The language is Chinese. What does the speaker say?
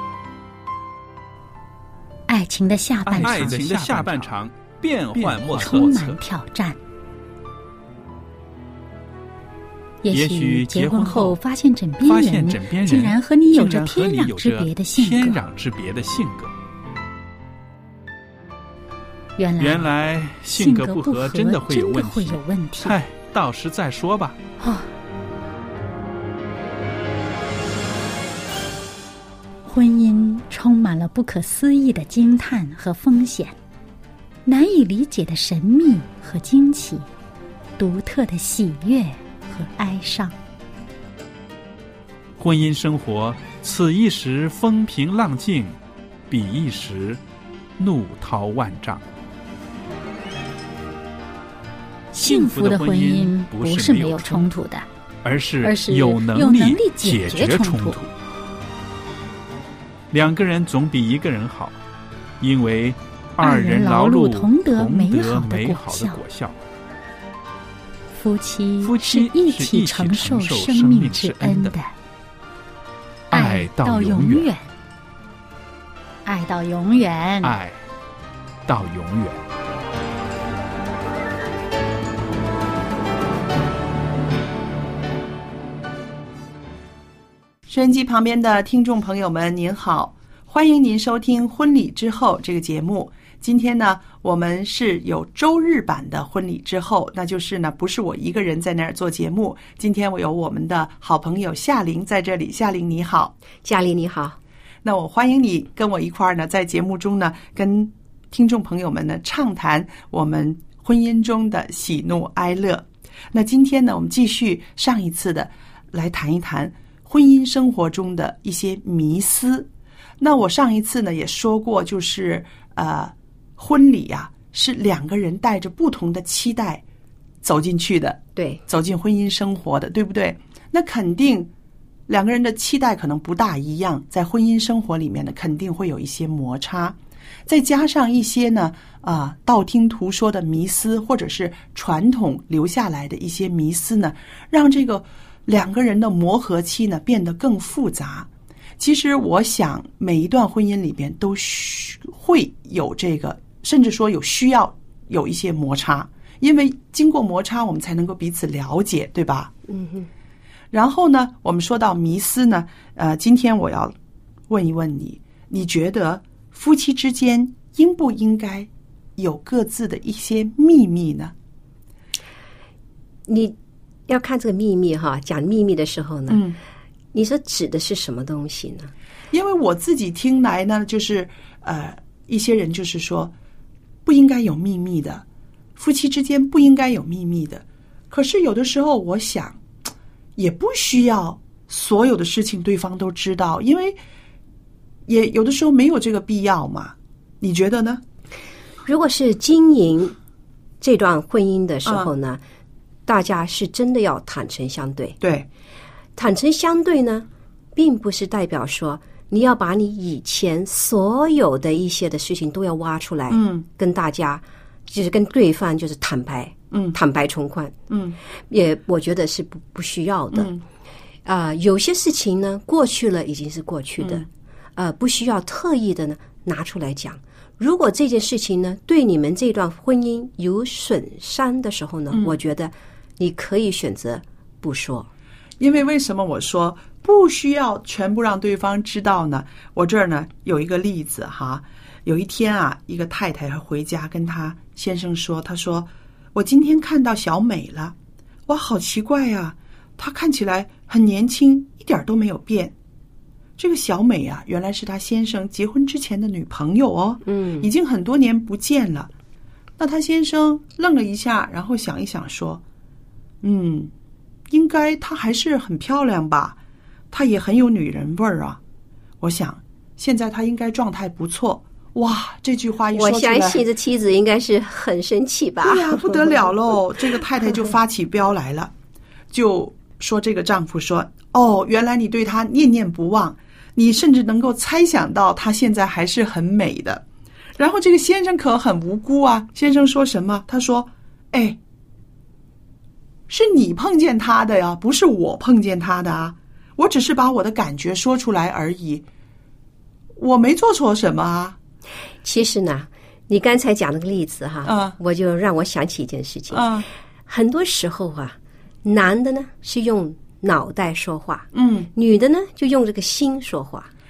爱情的下啊半爱场情的下半场变幻莫测，充满挑战。也许许结结婚后后发现枕边发现人枕边人竟然和你有竟着然和天你壤有之着别的性天格。壤之别的性格。原来原来性性格格不不合合真的会有问会题有。问题嗨，到时再说吧。哦。婚姻充满了不可思议的惊叹和风险，难以理解的神秘和惊奇，独特的喜悦和哀伤。婚姻生活，此一时风平浪静，彼一时怒涛万丈。幸福的婚姻不不是是没没有有冲冲突，突的，而是而是有有力能力解解决决冲冲突突。两个人总比一个人好，因为二二人人劳劳碌同同得美得好的美果好的效果效。夫妻夫妻是一是一起起承承受受生生命命之之恩恩的的。爱到到永远，远，爱到永远。爱到永远。收音机旁边的听众朋友们，您好，欢迎您收听《婚礼之后》这个节目。今天呢，我们是有周日版的《婚礼之后》，那就是呢，不是我一个人在那儿做节目。今天我有我们的好朋友夏玲在这里，夏玲你好，嘉玲你好，那我欢迎你跟我一块儿呢，在节目中呢，跟听众朋友们呢畅谈我们婚姻中的喜怒哀乐。那今天呢，我们继续上一次的来谈一谈婚姻生活中的一些迷思。那我上一次呢也说过，就是呃，婚礼呀、是两个人带着不同的期待走进去的，对走进婚姻生活的，对不对？那肯定两个人的期待可能不大一样，在婚姻生活里面呢，肯定会有一些摩擦，再加上一些呢啊、道听途说的迷思，或者是传统留下来的一些迷思呢，让这个两个人的磨合期呢变得更复杂。其实我想，每一段婚姻里边都需会有这个，甚至说有需要有一些摩擦，因为经过摩擦，我们才能够彼此了解，对吧？嗯然后呢，我们说到迷思呢，呃，今天我要问一问你，你觉得夫妻之间应不应该有各自的一些秘密呢？你要看这个秘密哈，讲秘密的时候呢，嗯你所指的是什么东西呢？因为我自己听来呢，就是呃，一些人就是说不应该有秘密的，夫妻之间不应该有秘密的。可是有的时候，我想嗯也不需要所有的事情对方都知道，因为也有的时候没有这个必要嘛。你觉得呢？如果是经营这段婚姻的时候呢，大家是真的要坦诚相对。对，坦诚相对呢，并不是代表说你要把你以前所有的一些的事情都要挖出来，嗯，跟大家就是跟对方就是坦白，嗯坦白从宽，嗯也我觉得是不不需要的。嗯啊、有些事情呢，过去了已经是过去嗯的，呃，不需要特意的呢拿出来讲。如果这件事情呢对你们这段婚姻有损伤的时候呢，嗯我觉得你可以选择不说。因为为什么我说不需要全部让对方知道呢？我这儿呢有一个例子哈，有一天啊，一个太太回家跟她先生说，她说我今天看到小美了，哇，好奇怪呀、她看起来很年轻，一点儿都没有变。这个小美啊，原来是她先生结婚之前的女朋友哦，嗯已经很多年不见了。那她先生愣了一下，然后想一想说：“嗯，应该她还是很漂亮吧，她也很有女人味儿啊。我想现在她应该状态不错。”哇，这句话一啊说我出来，相信这妻子应该是很生气吧？对呀、不得了喽！这个太太就发起飙来了，就说这个丈夫说：“哦，原来你对她念念不忘，你甚至能够猜想到她现在还是很美的。”然后这个先生可很无辜啊，先生说什么？他说：“哎，是你碰见她的呀，不是我碰见她的啊。我只是把我的感觉说出来而已，我没做错什么啊。其实呢，你刚才讲那个例子哈，嗯我就让我想起一件事情。啊，很多时候啊，男的呢是用脑袋说话，嗯，女的呢就用这个心说话。